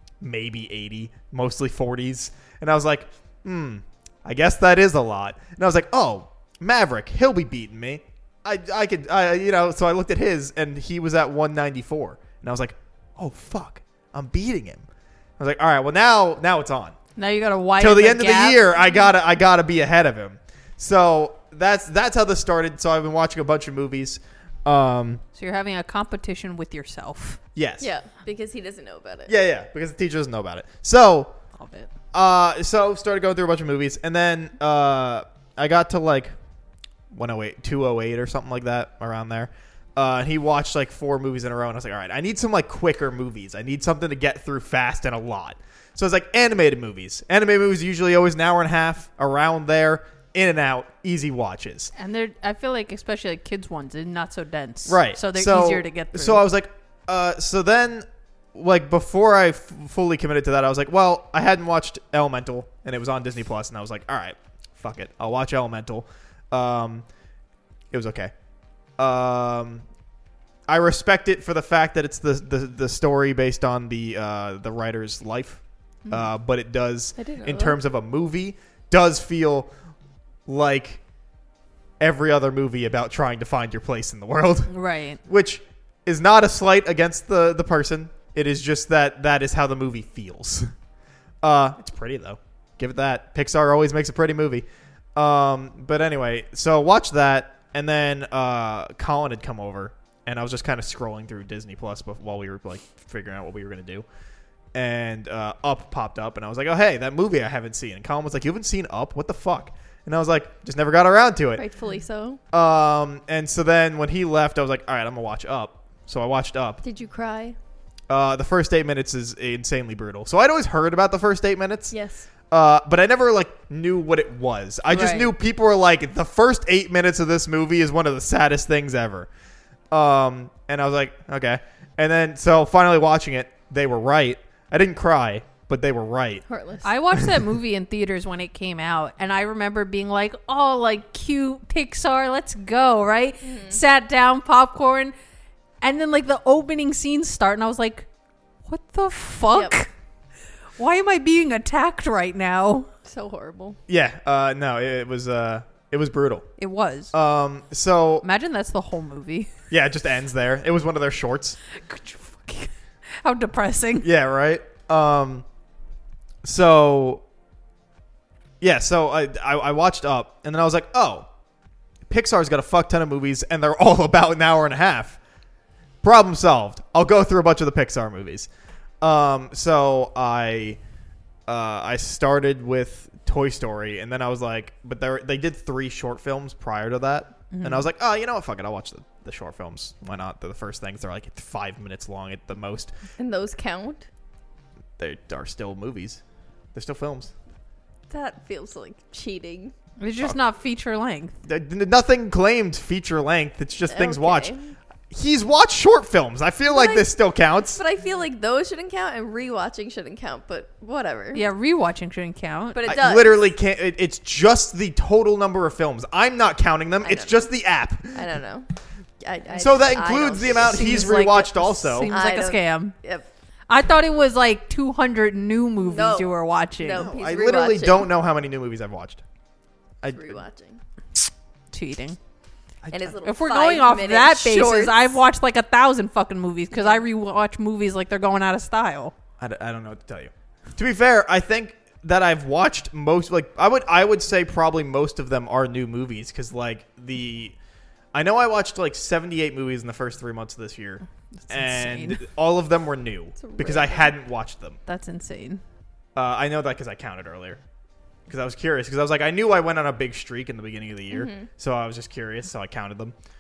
maybe 80, mostly 40s. And I was like, hmm, I guess that is a lot. And I was like, oh, Maverick, he'll be beating me. I, I could, I, you know, so I looked at his and he was at 194. And I was like, oh, fuck, I'm beating him. I was like, all right, well, now, now it's on. Now you got to widen Till the, end of gap. the year, I gotta, I gotta be ahead of him. So that's, that's how this started. So I've been watching a bunch of movies. Um, So you're having a competition with yourself. yes. Yeah, because he doesn't know about it. Yeah, yeah, because the teacher doesn't know about it. So Love it. uh so started going through a bunch of movies and then uh i got to like 108 208 or something like that around there uh and he watched like four movies in a row and i was like all right i need some like quicker movies i need something to get through fast and a lot so it's like animated movies animated movies usually always an hour and a half around there in and out easy watches And they're, I feel like, especially like kids ones, they're not so dense. Right. So they're easier to get through. So I was like, uh, so then, like before I f- fully committed to that, I was like, well, I hadn't watched Elemental, and it was on Disney Plus, and I was like, all right, fuck it, I'll watch Elemental. Um, it was okay. Um, I respect it for the fact that it's the the, the story based on the uh, the writer's life, Mm-hmm. uh, but it does I didn't know in that. terms of a movie does feel like every other movie about trying to find your place in the Mm-hmm. world right. which is not a slight against the the person. It is just that that is how the movie feels. Uh, it's pretty though. Give it that. Pixar always makes a pretty movie. Um, but anyway, so watch that, and then uh, Colin had come over, and I was just kind of scrolling through Disney Plus bef- while we were like figuring out what we were gonna do. And uh, Up popped up, and I was like, "Oh hey, that movie I haven't seen." And Colin was like, "You haven't seen Up? What the fuck?" And I was like, "Just never got around to it." Rightfully so. Um, and so then when he left, I was like, "All right, I'm gonna watch Up." So I watched Up. Did you cry? Uh, the first eight minutes is insanely brutal. So I'd always heard about the first eight minutes, Yes. uh, but I never like knew what it was. I just Right. knew people were like, the first eight minutes of this movie is one of the saddest things ever. Um, and I was like, okay. And then so finally watching it, they were right. I didn't cry, but they were right. Heartless. I watched that movie in theaters when it came out, and I remember being like, "Oh, like cute Pixar, let's go!" Right? Sat down, popcorn, and then like the opening scenes start, and I was like, "What the fuck? Yep. Why am I being attacked right now?" so horrible. Yeah. Uh, no, it, it was uh, it was brutal. It was. Um, so Imagine that's the whole movie. yeah, it just ends there. It was one of their shorts. Could you fucking- How depressing. Yeah, right. Um, so yeah, so I, I I watched up, and then I was like, oh, Pixar's got a fuck ton of movies, and they're all about an hour and a half. Problem solved. I'll go through a bunch of the Pixar movies. Um, so I uh, I started with Toy Story, and then I was like, but they they did three short films prior to that, and I was like, oh, you know what, fuck it, I'll watch the, the short films. Why not? They're the first things. They're like five minutes long at the most And those count? they are still movies. They're still films. That feels like cheating. It's just not feature length. They- Nothing claimed feature length. It's just things Okay. watched. He's watched short films. I feel like I- this still counts. But I feel like those shouldn't count and rewatching shouldn't count, but whatever. Yeah, rewatching shouldn't count. But it I does. literally can't. It, it's just the total number of films. I'm not counting them. I It's don't just the app. I don't know. I, I, so that I includes don't the amount think- he's Seems like rewatched. a- also, seems I like a don't- scam. Yep. I thought it was like 200 new movies No. you were watching. No. he's I literally rewatching. don't know how many new movies I've watched. I, Rewatching. Cheating. I- And his little If we're five going off minute that basis, shorts. I've watched like a thousand fucking movies because I rewatch movies like they're going out of style. I, d- I don't know what to tell you. To be fair, I think that I've watched most like I would I would say probably most of them are new movies cuz like the I know I watched like 78 movies in the first 3 months of this year and insane. all of them were new a because rare I hadn't watched them. That's insane. Uh, I know that cuz I counted earlier. Cuz I was curious cuz I was like I knew I went on a big streak in the beginning of the year. So I was just curious so I counted them.